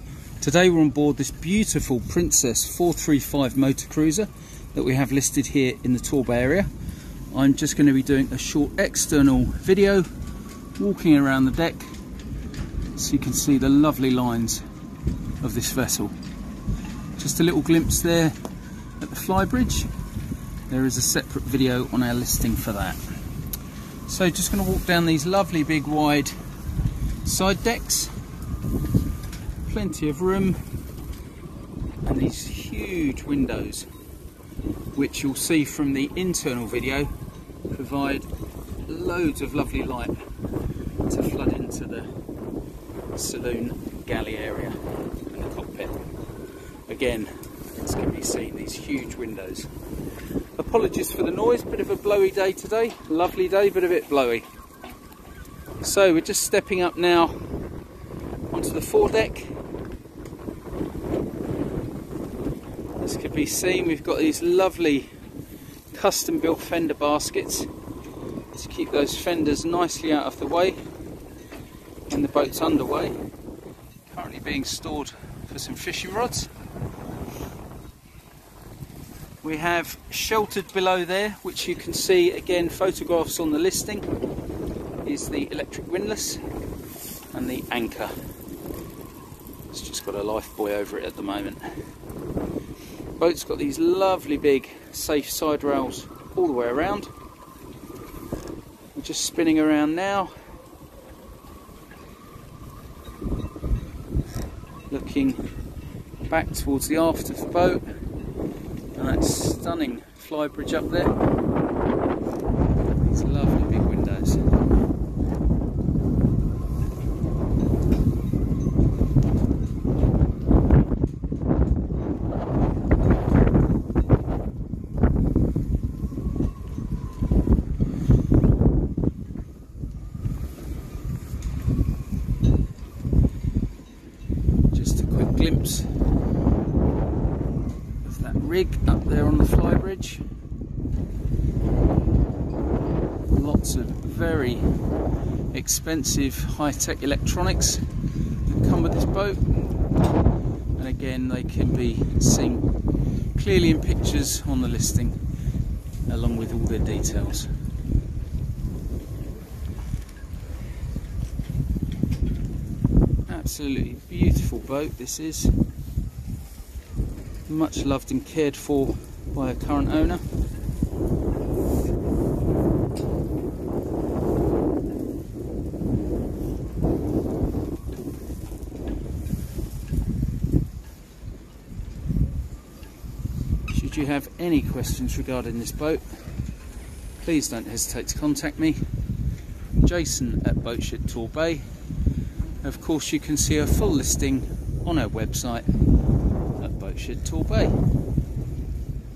Today we're on board this beautiful Princess 435 motor cruiser that we have listed here in the Torbay area. I'm just going to be doing a short external video, walking around the deck so you can see the lovely lines of this vessel. Just a little glimpse there at the flybridge. There is a separate video on our listing for that. So just going to walk down these lovely big wide side decks. Plenty of room. And these huge windows which you'll see from the internal video provide loads of lovely light to flood into the saloon galley area and the cockpit. Again as can be seen these huge windows. Apologies for the noise bit of a blowy day today. Lovely day but a bit blowy so we're just stepping up now onto the foredeck. As can be seen, we've got these lovely custom built fender baskets to keep those fenders nicely out of the way when the boat's underway. Currently being stored for some fishing rods. We have sheltered below there, which you can see again photographs on the listing is the electric windlass and the anchor. It's just got a life buoy over it at the moment. Boat's got these lovely big safe side rails all the way around. We're just spinning around now. Looking back towards the aft of the boat and that stunning flybridge up there. These lovely big windows. Glimpse of that rig up there on the flybridge. Lots of very expensive high-tech electronics that come with this boat and again they can be seen clearly in pictures on the listing along with all their details. Absolutely beautiful boat this is. Much loved and cared for by a current owner. Should you have any questions regarding this boat please don't hesitate to contact me. Jason at Boatshed Torbay of course, you can see a full listing on our website at Boatshed Torbay.